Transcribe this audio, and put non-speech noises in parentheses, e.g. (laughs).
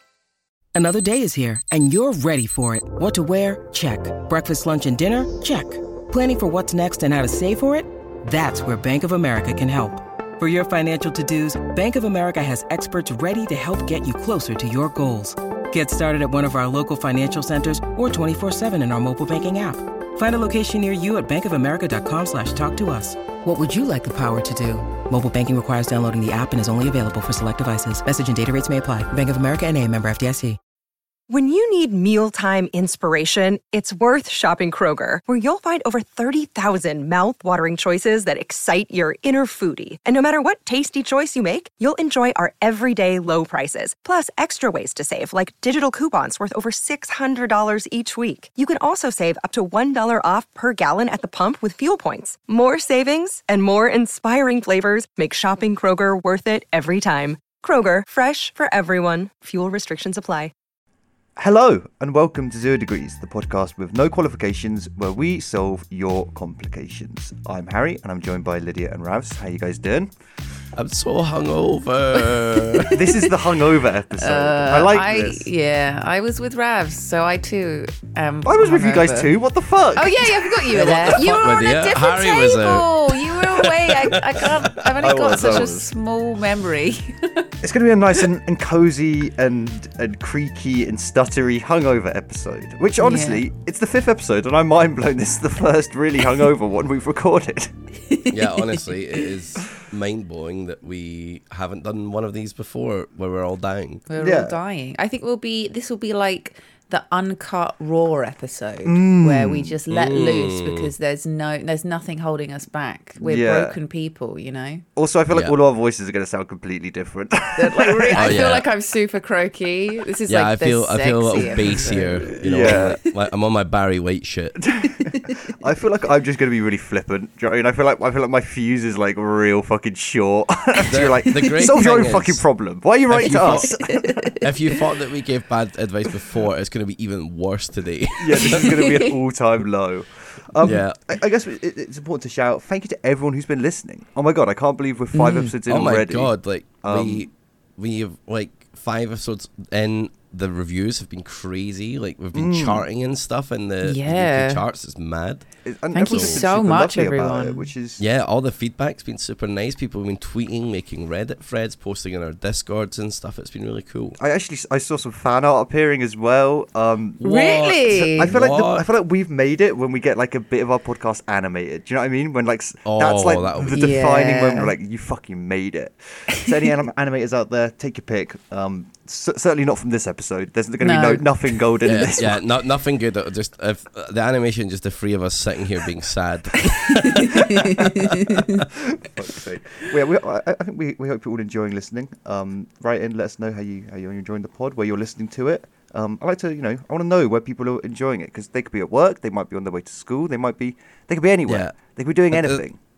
Another day is here, and you're ready for it. What to wear? Check. Breakfast, lunch, and dinner? Check. Planning for what's next and how to save for it? That's where Bank of America can help. For your financial to-dos, Bank of America has experts ready to help get you closer to your goals. Get started at one of our local financial centers or 24-7 in our mobile banking app. Find a location near you at bankofamerica.com slash talk to us. What would you like the power to do? Mobile banking requires downloading the app and is only available for select devices. Message and data rates may apply. Bank of America and a member FDIC. When you need mealtime inspiration, it's worth shopping Kroger, where you'll find over 30,000 mouthwatering choices that excite your inner foodie. And no matter what tasty choice you make, you'll enjoy our everyday low prices, plus extra ways to save, like digital coupons worth over $600 each week. You can also save up to $1 off per gallon at the pump with fuel points. More savings and more inspiring flavors make shopping Kroger worth it every time. Kroger, fresh for everyone. Fuel restrictions apply. Hello, and welcome to Zero Degrees, the podcast with no qualifications where we solve your complications. I'm Harry, and I'm joined by Lydia and Ravs. How you guys doing? I'm so hungover. (laughs) This is the hungover episode. I like Uh, I this. yeah, I was with Ravs, so I too am. I was with you guys hungover. too. What the fuck? Oh yeah, yeah, I forgot you were there. fuck you were with on you? a different Harry table. was You were away. I, I can't. I've (laughs) only I got was, I such a was. small memory. (laughs) It's going to be a nice and, and cozy and and creaky and stuttery hungover episode. Which honestly, it's the fifth episode, and I'm mind blown. This is the first really hungover (laughs) one we've recorded. (laughs) yeah, honestly, it is mind blowing that we haven't done one of these before where we're all dying. We're Yeah. all dying. I think we'll be. This will be like the uncut raw episode Mm. where we just let Mm. loose because there's no, there's nothing holding us back. We're Yeah. broken people, you know. (laughs) Also, I feel like Yeah. all our voices are going to sound completely different. Like, re- I Oh, feel yeah. like I'm super croaky. This is Yeah, like I feel the I feel a little sexiest- bassier. You know, Yeah. like, I'm on my Barry White (laughs) shit. I feel like I'm just going to be really flippant. Do you know what I mean? I feel like I feel like my fuse is like real fucking short. (laughs) The- You're like, the great solve your own thing is- fucking problem. Why are you writing you to thought- (laughs) us? if you thought that we gave bad advice before, it's going to be even worse today. (laughs) yeah, this is going to be an all-time low. Um, Yeah. I, I guess it, it's important to shout thank you to everyone who's been listening. Oh my god, I can't believe we're five episodes in oh my already. god! Like we Um, we have like five episodes in. The reviews have been crazy. Like we've been charting and stuff in the, the Mm. Yeah. UK charts. It's mad. It- and Thank you everyone's been so super much, lovely about everyone. it, which is Yeah, all the feedback's been super nice. People have been tweeting, making Reddit threads, posting in our discords and stuff. It's been really cool. I actually s- I saw some fan art appearing as well. Um, Really? I feel like the, I What? feel like we've made it when we get like a bit of our podcast animated. Do you know what I mean? When like s- that's Oh, like that would the be- defining moment. Yeah. Where, like you fucking made it. So any (laughs) anim- animators out there, take your pick. Um, c- certainly not from this episode. There's going to No. be no nothing golden in Yeah, (laughs) this. yeah one. no, nothing good. uh, Just if, uh, the animation, just the three of us sitting here being sad. Fuck's sake. yeah, we, I, I think we, we hope you're all enjoying listening. Um, write in, let us know how you how you're enjoying the pod, where you're listening to it. Um, I like to, you know, I want to know where people are enjoying it because they could be at work, they might be on their way to school, they might be, they could be anywhere, Yeah. they could be doing Uh, uh, anything.